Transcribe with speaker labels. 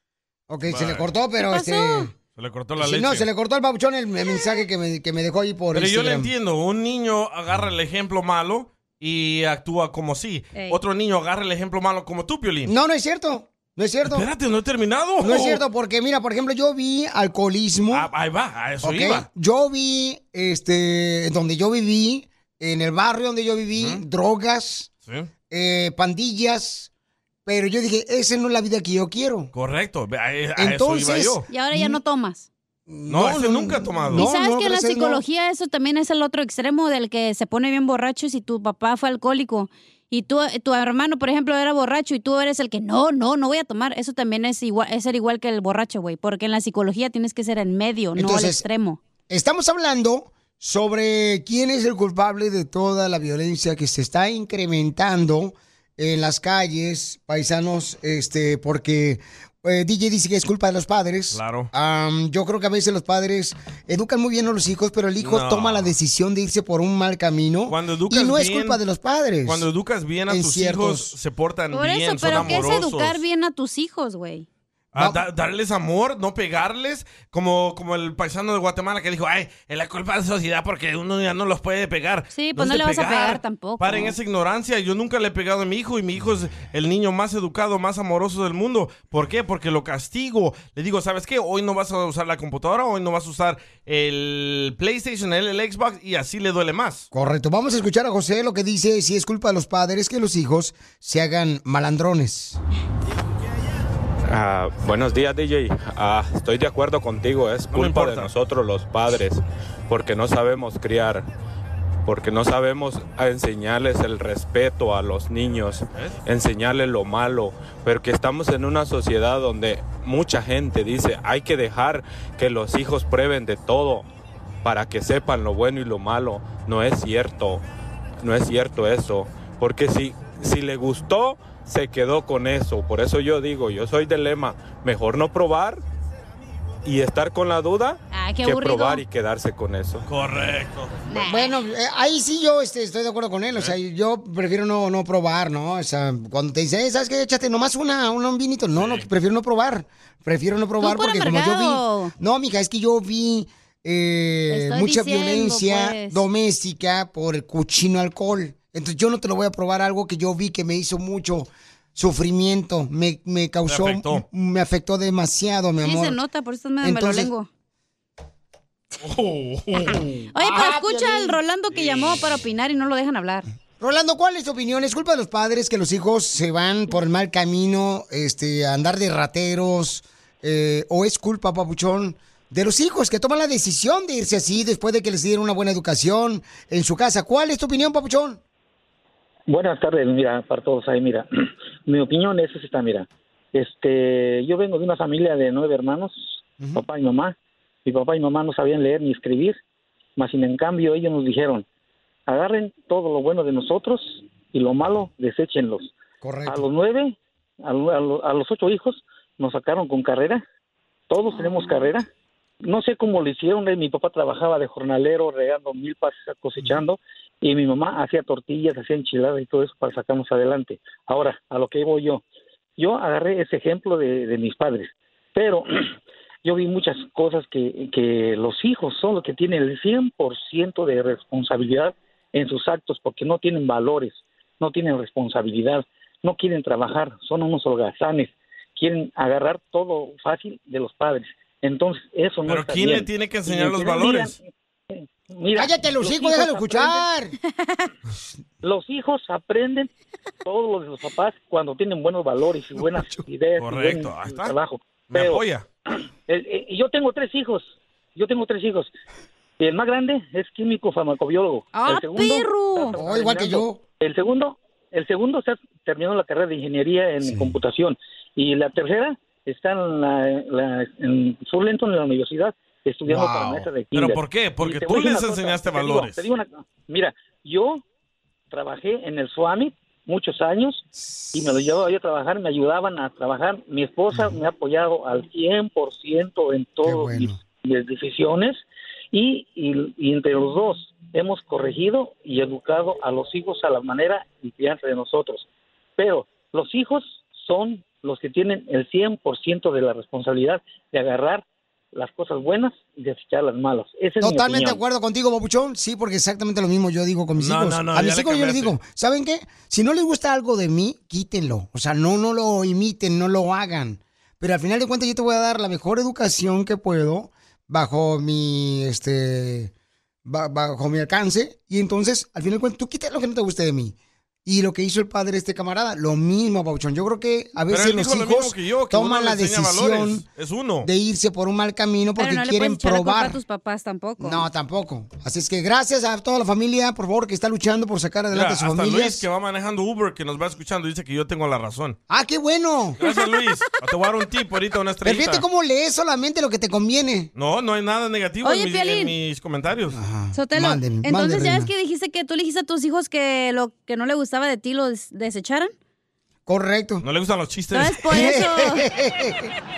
Speaker 1: Ok, se le cortó, pero este.
Speaker 2: Se le cortó la
Speaker 1: sí,
Speaker 2: leche.
Speaker 1: No, se le cortó al papuchón el, el mensaje que me, que me dejó ahí por
Speaker 2: Pero yo le
Speaker 1: Instagram.
Speaker 2: entiendo, un niño agarra el ejemplo malo y actúa como sí.
Speaker 1: Ey.
Speaker 2: Otro niño agarra el ejemplo malo como tú, Piolín.
Speaker 1: No, no es cierto. No es cierto.
Speaker 2: Espérate, no he terminado.
Speaker 1: No es cierto, porque mira, por ejemplo, yo vi alcoholismo.
Speaker 2: ahí va, a eso
Speaker 1: ¿ok?
Speaker 2: iba.
Speaker 1: Yo vi, este, donde yo viví, en el barrio donde yo viví, drogas, eh, pandillas. Pero yo dije, esa no es la vida que yo quiero.
Speaker 2: Correcto, a, a eso iba
Speaker 1: Entonces-
Speaker 2: yo.
Speaker 3: Y ahora
Speaker 1: Mm.
Speaker 3: ya no tomas.
Speaker 2: No, ese nunca ha tomado.
Speaker 3: y sabes que en la
Speaker 1: gracias a Dios, Ah, no.
Speaker 3: psicología eso también es el otro extremo del que se pone bien borracho si tu papá fue alcohólico y tú, tu hermano, por ejemplo, era borracho y tú eres el que no, no, no voy a tomar. Eso también es igual, es ser igual que el borracho, güey, porque en la psicología tienes que ser en medio, no al
Speaker 1: Entonces,
Speaker 3: extremo.
Speaker 1: Estamos hablando sobre quién es el culpable de toda la violencia que se está incrementando en las calles, paisanos, este, porque eh, DJ dice que es culpa de los padres.
Speaker 2: Claro.
Speaker 1: Am, yo creo que a veces los padres educan muy bien a los hijos, pero el hijo
Speaker 2: No.
Speaker 1: toma la decisión de irse por un mal camino.
Speaker 2: Cuando educas
Speaker 1: y no es
Speaker 2: bien-
Speaker 1: culpa de los padres.
Speaker 2: Cuando educas bien a
Speaker 1: En
Speaker 2: tus
Speaker 1: ciertos-
Speaker 2: hijos, se portan
Speaker 3: Por
Speaker 2: bien,
Speaker 3: eso,
Speaker 2: son
Speaker 3: pero ¿qué es
Speaker 2: amorosos.
Speaker 3: educar bien a tus hijos, güey?
Speaker 2: A da- darles amor, no pegarles, como, como el paisano de Guatemala que dijo, ay, es la culpa de la sociedad porque uno ya no los puede pegar.
Speaker 3: Sí, pues no
Speaker 2: es de
Speaker 3: le vas a pegar tampoco.
Speaker 2: Paren esa ignorancia, yo nunca le he pegado a mi hijo y mi hijo es el niño más educado, más amoroso del mundo. ¿Por qué? Porque lo castigo. Le digo, ¿sabes qué? Hoy no vas a usar la computadora, hoy no vas a usar el PlayStation, el, el Xbox y así le duele más.
Speaker 1: Correcto. Vamos a escuchar a José lo que dice si es culpa de los padres que los hijos se hagan malandrones.
Speaker 4: Ah, buenos días, DJ. Ah, estoy de acuerdo contigo. Es culpa de nosotros, los padres, porque no sabemos criar, porque no sabemos a enseñarles el respeto a los niños, enseñarles lo malo, porque estamos en una sociedad donde mucha gente dice hay que dejar que los hijos prueben de todo para que sepan lo bueno y lo malo. No es cierto. No es cierto eso. Porque si, si le gustó, se quedó con eso. Por eso yo digo, yo soy de lema, mejor no probar y estar con la duda
Speaker 3: Ah, qué
Speaker 4: que
Speaker 3: aburrido.
Speaker 4: probar y quedarse con eso.
Speaker 2: Correcto.
Speaker 1: Bueno, eh, ahí sí yo este, estoy de acuerdo con él. O sea, yo prefiero no, no probar, ¿no? O sea, cuando te dicen, "Eh, ¿sabes qué? Échate nomás una, una- un vinito. No, no, prefiero no probar. Prefiero no probar
Speaker 3: por
Speaker 1: porque como yo
Speaker 3: amargado.
Speaker 1: vi. No, mija, es que yo vi eh,
Speaker 3: Estoy
Speaker 1: mucha
Speaker 3: diciendo,
Speaker 1: violencia
Speaker 3: pues.
Speaker 1: doméstica por el cochino alcohol. Entonces yo no te lo voy a probar algo que yo vi que me hizo mucho sufrimiento. Me, me causó.
Speaker 3: afectó.
Speaker 1: Me afectó demasiado, mi
Speaker 3: Sí,
Speaker 1: amor.
Speaker 3: se nota, por eso me, me
Speaker 1: Entonces-
Speaker 3: lo lengo. Oye, pero escucha al Rolando que llamó para opinar y no lo dejan hablar.
Speaker 1: Rolando, ¿cuál es tu opinión? ¿Es culpa de los padres que los hijos se van por el mal camino, este, a andar de rateros? eh, ¿O es culpa, papuchón, de los hijos que toman la decisión de irse así después de que les dieron una buena educación en su casa. ¿Cuál es tu opinión, Papuchón?
Speaker 5: Buenas tardes, mira, para todos ahí, mira. Mi opinión es esta, mira. Este, yo vengo de una familia de nueve hermanos, papá y mamá. Mi papá y mamá no sabían leer ni escribir, mas sin en cambio ellos nos dijeron, agarren todo lo bueno de nosotros y lo malo, deséchenlos.
Speaker 1: Correcto.
Speaker 5: A los nueve, a, lo- a lo- a los ocho hijos, nos sacaron con carrera. Todos tenemos carrera. No sé cómo lo hicieron. eh, Mi papá trabajaba de jornalero, regando milpas, cosechando. Y mi mamá hacía tortillas, hacía enchiladas y todo eso para sacarnos adelante. Ahora, a lo que voy yo. Yo agarré ese ejemplo de, de mis padres. Pero yo vi muchas cosas que, que los hijos son los que tienen el 100% de responsabilidad en sus actos porque no tienen valores, no tienen responsabilidad, no quieren trabajar, son unos holgazanes, quieren agarrar todo fácil de los padres. Entonces, eso no
Speaker 2: Pero
Speaker 5: está
Speaker 2: ¿quién le
Speaker 5: bien.
Speaker 2: tiene que
Speaker 5: Y
Speaker 2: enseñar los
Speaker 5: entonces,
Speaker 2: valores?
Speaker 5: mira, mira,
Speaker 1: Cállate, los hijos, déjalo escuchar.
Speaker 5: los hijos aprenden todo lo de los papás cuando tienen buenos valores y buenas ideas
Speaker 2: Correcto,
Speaker 5: y
Speaker 2: ahí
Speaker 5: buen
Speaker 2: está.
Speaker 5: trabajo.
Speaker 2: Me
Speaker 5: Pero,
Speaker 2: apoya.
Speaker 5: el- el- y yo tengo tres hijos. Yo tengo tres hijos. Y el más grande es químico farmacobiólogo.
Speaker 3: ¡Ah,
Speaker 5: el segundo,
Speaker 3: perro!
Speaker 5: está
Speaker 3: Oh, igual que
Speaker 5: terminando- El segundo, el segundo está terminando la carrera de ingeniería en computación. Y la tercera está en, la, la- en Fullerton, en la universidad, estudiando
Speaker 2: Wow.
Speaker 5: para maestra de
Speaker 2: ¿Pero
Speaker 5: kinder.
Speaker 2: por qué? Porque
Speaker 5: Y te
Speaker 2: tú
Speaker 5: voy a decir
Speaker 2: les
Speaker 5: una cosa,
Speaker 2: enseñaste
Speaker 5: te digo-
Speaker 2: valores.
Speaker 5: te digo una co- mira, yo trabajé en el Suami muchos años y me lo llevaba yo a trabajar, me ayudaban a trabajar. Mi esposa me ha apoyado al 100% en todas mis, mis decisiones y, y- y entre los dos hemos corregido y educado a los hijos a la manera y crianza de nosotros. Pero los hijos son los que tienen el 100% de la responsabilidad de agarrar las cosas buenas y desechar las malas. Esa es mi
Speaker 1: Totalmente de
Speaker 5: opinión.
Speaker 1: acuerdo contigo, Papuchón. Sí, porque exactamente lo mismo yo digo con mis
Speaker 5: No,
Speaker 1: hijos.
Speaker 5: no, no,
Speaker 1: a
Speaker 5: ya
Speaker 1: mis
Speaker 5: le
Speaker 1: hijos yo les
Speaker 5: cambiaste.
Speaker 1: digo, ¿saben qué? Si no les gusta algo de mí, quítenlo. O sea, no, no lo imiten, no lo hagan. Pero al final de cuentas yo te voy a dar la mejor educación que puedo bajo mi, este, ba- bajo mi alcance. Y entonces, al final de cuentas, tú quitas lo que no te guste de mí. Y lo que hizo el padre de este camarada, lo mismo, Pauchón. Yo creo que a
Speaker 2: Pero
Speaker 1: veces
Speaker 2: él
Speaker 1: los
Speaker 2: dijo lo
Speaker 1: hijos
Speaker 2: mismo que yo, que uno
Speaker 1: toman
Speaker 2: le
Speaker 1: la
Speaker 2: enseña
Speaker 1: decisión
Speaker 2: valores. Es uno.
Speaker 1: de irse por un mal camino porque
Speaker 3: Pero no le puedes
Speaker 1: quieren
Speaker 3: echar la culpa
Speaker 1: probar.
Speaker 3: a tus papás tampoco.
Speaker 1: No, tampoco. Así es que gracias a toda la familia, por favor, que está luchando por sacar
Speaker 2: Mira,
Speaker 1: adelante a
Speaker 2: hasta
Speaker 1: sus familias.
Speaker 2: Luis, que va manejando Uber, que nos va escuchando, dice que yo tengo la razón.
Speaker 1: Ah, qué bueno.
Speaker 2: Gracias, Luis. Te voy a dar un tip ahorita, una
Speaker 1: Pero
Speaker 2: estrellita.
Speaker 1: fíjate cómo lees solamente lo que te conviene.
Speaker 2: No, no hay nada negativo
Speaker 3: Oye,
Speaker 2: en, mis,
Speaker 3: Piolín.
Speaker 2: en mis comentarios.
Speaker 3: Sotelo, entonces ya
Speaker 2: reina.
Speaker 3: ves que dijiste que tú le dijiste a tus hijos que lo que no le gustaba de ti lo des- desecharan.
Speaker 1: Correcto.
Speaker 2: No le gustan los chistes.
Speaker 3: Entonces por eso.